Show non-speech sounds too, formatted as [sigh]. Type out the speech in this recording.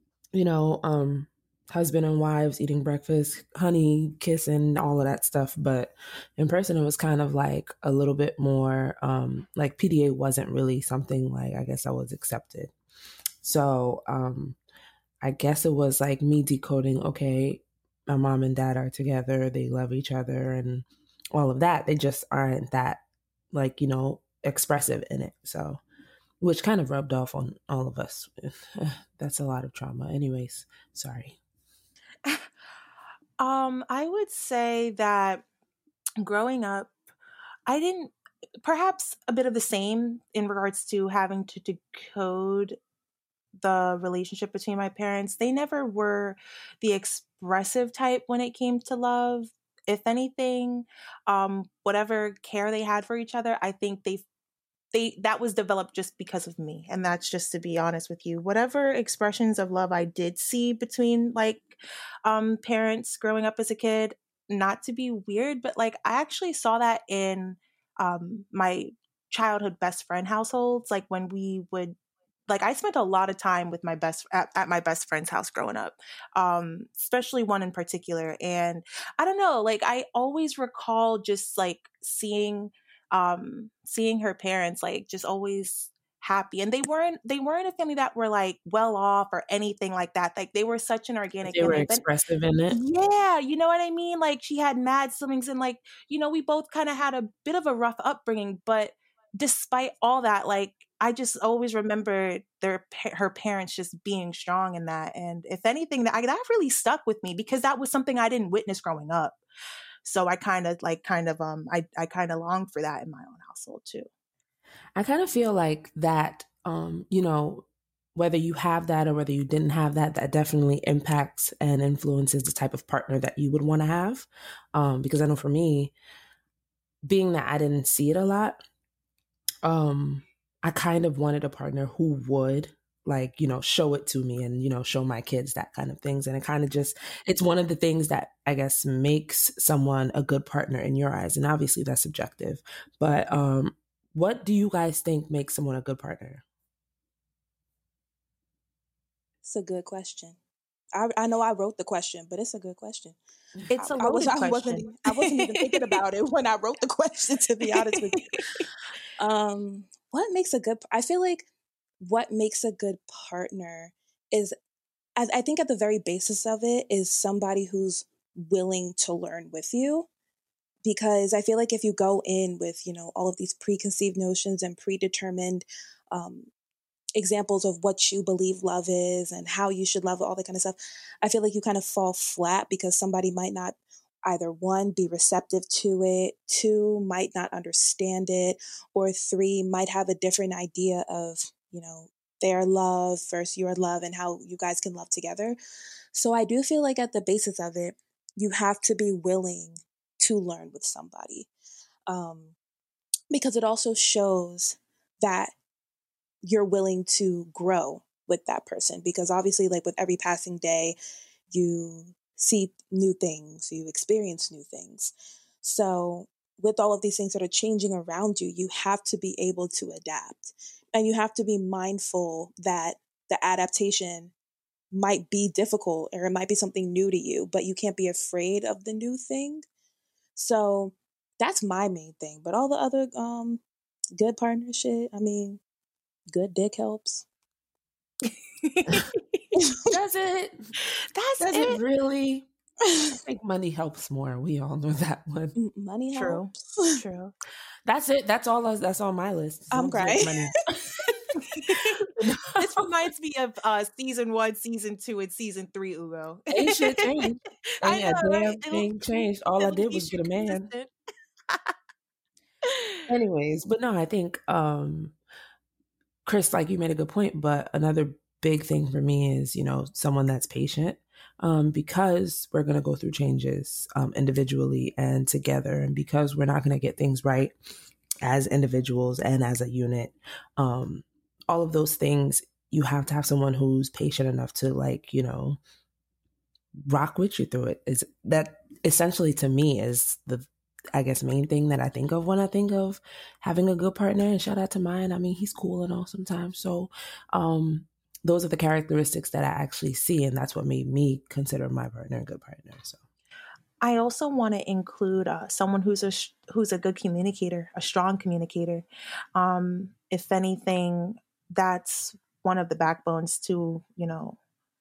you know, um husband and wives eating breakfast, honey, kissing, all of that stuff. But in person it was kind of like a little bit more um like PDA wasn't really something like I guess I was accepted. So um I guess it was like me decoding, okay, my mom and dad are together, they love each other and all of that. They just aren't that like, you know, expressive in it. So which kind of rubbed off on all of us. [laughs] That's a lot of trauma. Anyways, sorry. [laughs] Um, I would say that growing up, I didn't perhaps a bit of the same in regards to having to decode the relationship between my parents. They never were the expressive type when it came to love. If anything, um, whatever care they had for each other, I think they they that was developed just because of me and that's just to be honest with you whatever expressions of love i did see between like um parents growing up as a kid not to be weird but like i actually saw that in um my childhood best friend households like when we would like I spent a lot of time with my best at, at my best friend's house growing up, um, especially one in particular. And I don't know, like I always recall just like seeing um seeing her parents like just always happy and they weren't they weren't a family that were like well off or anything like that like they were such an organic They were family. Expressive in it. yeah, you know what I mean? Like she had mad siblings and like, you know, we both kind of had a bit of a rough upbringing, but despite all that, like I just always remember their her parents just being strong in that and if anything that I, that really stuck with me because that was something I didn't witness growing up. So I kind of like kind of um I I kind of long for that in my own household too. I kind of feel like that, um, you know, whether you have that or whether you didn't have that, that definitely impacts and influences the type of partner that you would want to have. Um, because I know for me, being that I didn't see it a lot, um, I kind of wanted a partner who would like you know show it to me and you know show my kids that kind of things and it kind of just it's one of the things that i guess makes someone a good partner in your eyes and obviously that's subjective but um what do you guys think makes someone a good partner It's a good question. I I know I wrote the question, but it's a good question. It's a I, I was loaded I wasn't question. I wasn't even thinking [laughs] about it when I wrote the question. To be honest with you, [laughs] um, what makes a good? I feel like what makes a good partner is, I, I think at the very basis of it is somebody who's willing to learn with you. Because I feel like if you go in with you know all of these preconceived notions and predetermined um, examples of what you believe love is and how you should love all that kind of stuff, I feel like you kind of fall flat because somebody might not either one be receptive to it, two might not understand it, or three might have a different idea of, you know, their love versus your love and how you guys can love together. So I do feel like at the basis of it, you have to be willing to learn with somebody. Um, because it also shows that you're willing to grow with that person because obviously like with every passing day you see new things you experience new things so with all of these things that are changing around you you have to be able to adapt and you have to be mindful that the adaptation might be difficult or it might be something new to you but you can't be afraid of the new thing so that's my main thing but all the other um good partnership i mean good dick helps. does it [laughs] That's does it. it really [laughs] i think money helps more we all know that one M- Money True. helps. [laughs] True. That's it that's all that's on my list I'm crying. [laughs] [laughs] this reminds me of uh season one, season two, and season three, Ugo. Ain't shit changed. [laughs] I Ain't know, right? damn It thing changed. All I did was get a man. Anyways, but no, I think um Chris, like you made a good point, but another big thing for me is, you know, someone that's patient. Um, because we're gonna go through changes um individually and together, and because we're not gonna get things right as individuals and as a unit, um, all of those things, you have to have someone who's patient enough to like, you know, rock with you through it. Is that essentially to me is the I guess main thing that I think of when I think of having a good partner. And shout out to mine. I mean, he's cool and all sometimes. So, um, those are the characteristics that I actually see, and that's what made me consider my partner a good partner. So, I also want to include uh, someone who's a sh- who's a good communicator, a strong communicator. Um, if anything, that's one of the backbones to you know,